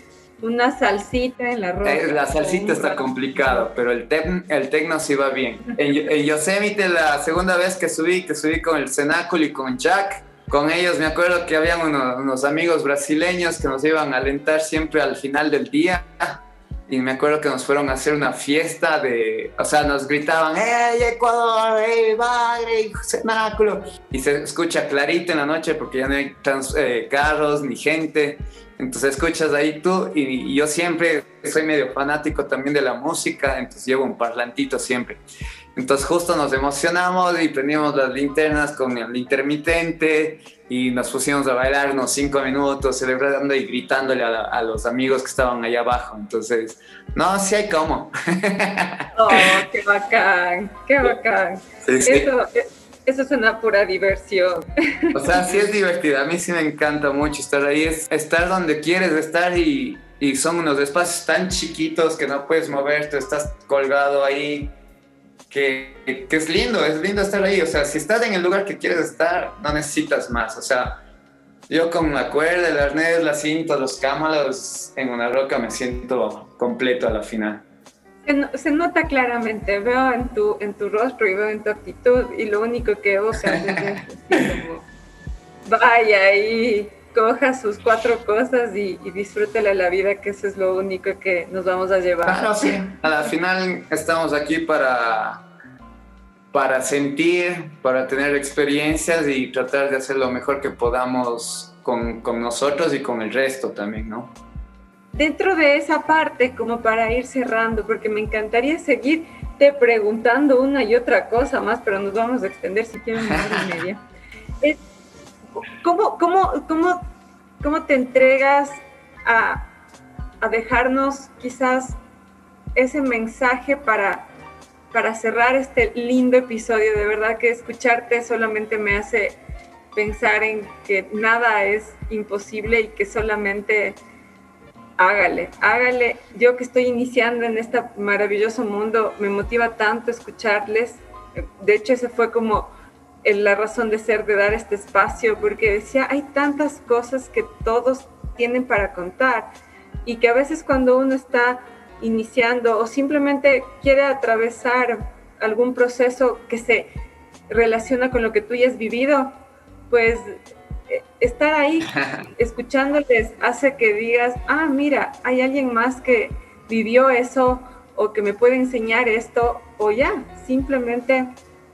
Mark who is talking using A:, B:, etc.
A: una salsita en la roca. Eh,
B: la salsita está complicado, pero el, el tecno sí va bien. En, Yosemite, la segunda vez que subí, que subí con el Cenáculo y con Jack, con ellos me acuerdo que habían unos, unos amigos brasileños que nos iban a alentar siempre al final del día y me acuerdo que nos fueron a hacer una fiesta de, o sea, nos gritaban, ¡Hey, Ecuador! ¡Hey, Bagre! ¡Cenáculo! Y se escucha clarito en la noche porque ya no hay eh, carros ni gente. Entonces escuchas ahí tú y, y, yo siempre soy medio fanático también de la música, entonces llevo un parlantito siempre. Entonces justo nos emocionamos y prendimos las linternas con el intermitente y nos pusimos a bailar unos cinco minutos, celebrando y gritándole a, los amigos que estaban allá abajo. Entonces, no, sí hay cómo.
A: Oh, qué bacán, qué bacán. Eso, eso es una pura diversión.
B: O sea, sí es divertido. A mí sí me encanta mucho estar ahí. Es estar donde quieres estar y, y son unos espacios tan chiquitos que no puedes moverte, estás colgado ahí que, es lindo, es lindo estar ahí. O sea, si estás en el lugar que quieres estar, no necesitas más. O sea, yo con la cuerda, el arnés, la cinta, los cámaras en una roca me siento completo a la final.
A: Se, nota claramente, veo en tu, en tu rostro y veo en tu actitud y lo único que haces es como, vaya y coja sus cuatro cosas y, y, disfrútele la vida, que eso es lo único que nos vamos a llevar.
B: Claro, sí. A final estamos aquí para, para sentir, para tener experiencias y tratar de hacer lo mejor que podamos con, con nosotros y con el resto también, ¿no?
A: Dentro de esa parte, como para ir cerrando, porque me encantaría seguir te preguntando una y otra cosa más, pero nos vamos a extender si quieren una hora y media. ¿Cómo, cómo, cómo, cómo te entregas a, a, dejarnos quizás ese mensaje para, para cerrar este lindo episodio? De verdad que escucharte solamente me hace pensar en que nada es imposible y que solamente hágale, hágale. Yo que estoy iniciando en este maravilloso mundo, me motiva tanto escucharles. De hecho, ese fue como la razón de ser de dar este espacio, porque decía, hay tantas cosas que todos tienen para contar y que a veces cuando uno está iniciando o simplemente quiere atravesar algún proceso que se relaciona con lo que tú ya has vivido, pues eh, estar ahí escuchándoles hace que digas, ah, mira, hay alguien más que vivió eso o que me puede enseñar esto o ya, simplemente